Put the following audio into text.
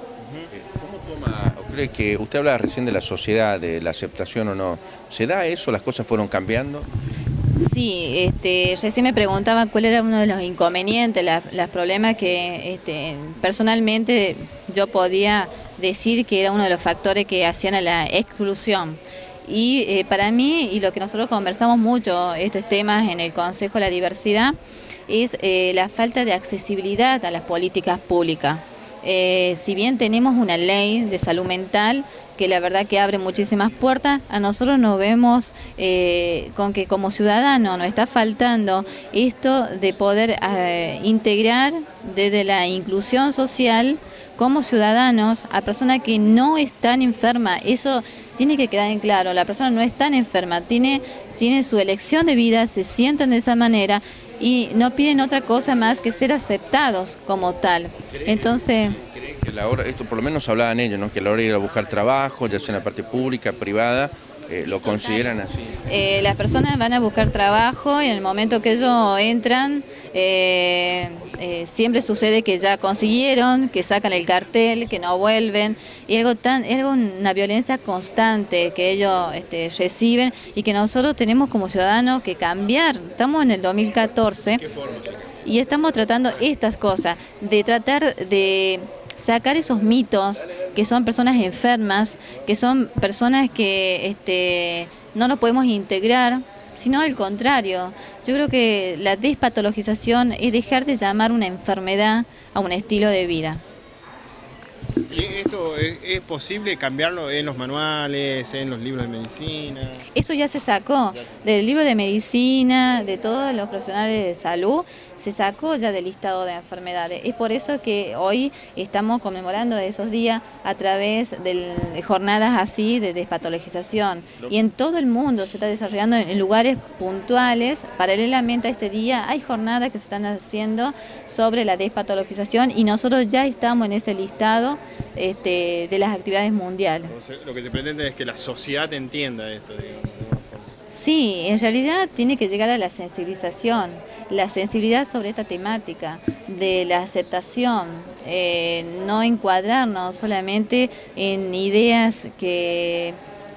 ¿Cómo toma, cree que usted habla recién de la sociedad, de la aceptación o no? ¿Se da eso? ¿Las cosas fueron cambiando? Sí, este, recién me preguntaba cuál era uno de los inconvenientes, los problemas que este, personalmente yo podía decir que era uno de los factores que hacían a la exclusión. Y eh, para mí, y lo que nosotros conversamos mucho, estos temas en el Consejo de la Diversidad, es eh, la falta de accesibilidad a las políticas públicas. Eh, si bien tenemos una ley de salud mental que la verdad que abre muchísimas puertas, a nosotros nos vemos eh, con que como ciudadano nos está faltando esto de poder eh, integrar desde la inclusión social como ciudadanos a personas que no están enfermas. Eso tiene que quedar en claro, la persona no está enferma, tiene, tiene su elección de vida, se sienten de esa manera y no piden otra cosa más que ser aceptados como tal. Entonces... Que la hora, esto por lo menos hablaban ellos, ¿no? que a la hora de ir a buscar trabajo, ya sea en la parte pública, privada, eh, lo consideran así. Eh, las personas van a buscar trabajo y en el momento que ellos entran, eh, siempre sucede que ya consiguieron, que sacan el cartel, que no vuelven, y algo tan, algo una violencia constante que ellos este, reciben y que nosotros tenemos como ciudadanos que cambiar. Estamos en el 2014 y estamos tratando estas cosas, de tratar de sacar esos mitos que son personas enfermas, que son personas que este, no nos podemos integrar, sino al contrario. Yo creo que la despatologización es dejar de llamar una enfermedad a un estilo de vida. ¿Y esto es, posible cambiarlo en los manuales, en los libros de medicina? Eso ya se sacó del libro de medicina, de todos los profesionales de salud, se sacó ya del listado de enfermedades. Es por eso que hoy estamos conmemorando esos días a través de jornadas así de despatologización. Y en todo el mundo se está desarrollando en lugares puntuales. Paralelamente a este día hay jornadas que se están haciendo sobre la despatologización y nosotros ya estamos en ese listado este, de las actividades mundiales. Lo que se pretende es que la sociedad entienda esto, digamos. Sí, en realidad tiene que llegar a la sensibilización, la sensibilidad sobre esta temática, de la aceptación, eh, no encuadrarnos solamente en ideas que,